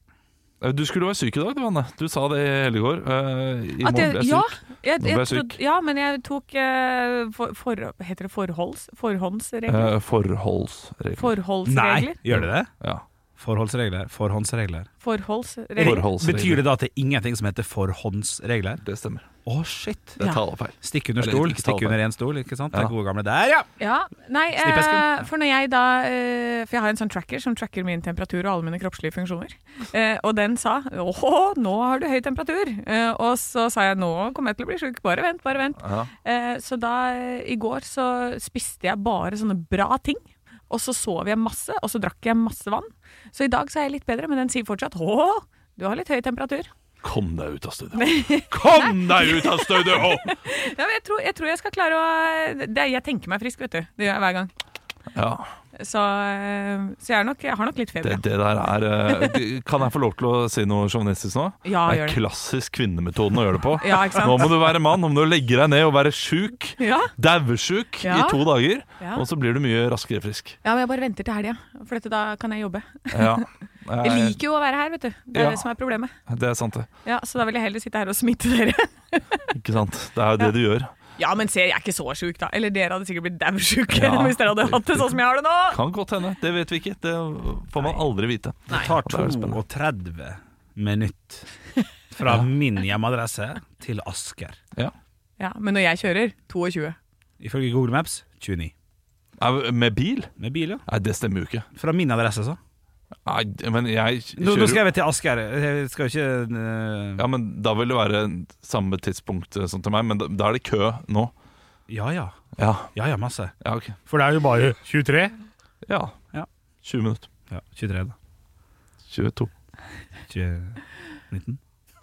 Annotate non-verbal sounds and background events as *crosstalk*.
Eh, Du skulle være syk i dag, du, Anne. Du sa det i helligår. Eh, *laughs* I at morgen blir jeg jeg, ja, syk. Nå jeg, ble jeg jeg trodde, syk. ja, men jeg tok eh, for, for, Heter det forholds? Forhåndsregler? Eh, forholdsregler. Forholdsregler? gjør det det? ja. Forholdsregler. Forhåndsregler. Forholdsregler. Forholdsregler. Betyr det da at det er ingenting som heter forhåndsregler? Det stemmer. Å, shit. Det er Ja. talefeil. Stikk under Eller stol, ikke stikk tallfeil. under én stol, ikke sant? Det Ja. er gode gamle der, ja! Ja, nei, eh, Snippesken. for når jeg da eh, For jeg har en sånn tracker som tracker min temperatur og alle mine kroppslige funksjoner. Eh, og den sa 'Å, nå har du høy temperatur'. Eh, og så sa jeg 'Nå kommer jeg til å bli sjuk. Bare vent, bare vent'. Ja. Eh, så da eh, i går så spiste jeg bare sånne bra ting. Og så sov jeg masse, og så drakk jeg masse vann. Så i dag så er jeg litt bedre, men den sier fortsatt 'Å, du har litt høy temperatur'. Kom deg ut av studio! Kom deg ut av studio! Ja, men jeg tror jeg, tror jeg skal klare å det, Jeg tenker meg frisk, vet du. Det gjør jeg hver gang. Ja, Så, eh, så jeg, er nok, jeg har nok litt feber. det, ja. det der er eh, det- Kan jeg få lov til å si noe sjåvinistisk nå? Ja, det gjør er det. klassisk kvinnemetoden å gjøre det på. Ja, ikke sant? Nå må du være mann, nå må du legge deg ned og være sjuk. *laughs* Ja. Dauesjuk Ja. i to dager, Ja. og så blir du mye raskere frisk. ja, men jeg bare venter til helga, for dette, da kan jeg jobbe. Ja. Jeg Eh, liker jo å være her, vet du. Det er Ja. det som er problemet. Det er sant, det. Ja, Så da vil jeg heller sitte her og smitte dere. *laughs* Ikke sant? Det er jo det du gjør. Ja, men se, jeg er ikke så sjuk, da. Eller dere hadde sikkert blitt daudsjuke Ja. *laughs* hvis dere hadde hatt det sånn som jeg har det nå. Kan godt hende. Det vet vi ikke. Det får man aldri vite. Det tar Og da er det spennende. 32 *laughs* minutter fra min hjemmeadresse til Asker. Ja, Men når jeg kjører 22. Ifølge Google Maps 29. Nei, Med bil? Med bil, ja. Nei, det stemmer jo ikke. Fra min adresse, så. Nei, men jeg Nå, nå kjører jo skal jeg til Asker. Jeg skal jo ikke eh, Ja, men da vil det være samme tidspunkt eh, som til meg, men da, da er det kø nå. Ja ja. Ja, Ja ja, masse. ja ok. For det er jo bare 23. Ja. Ja. 20 minutter. Ja, 23, da. 22. 20, 19.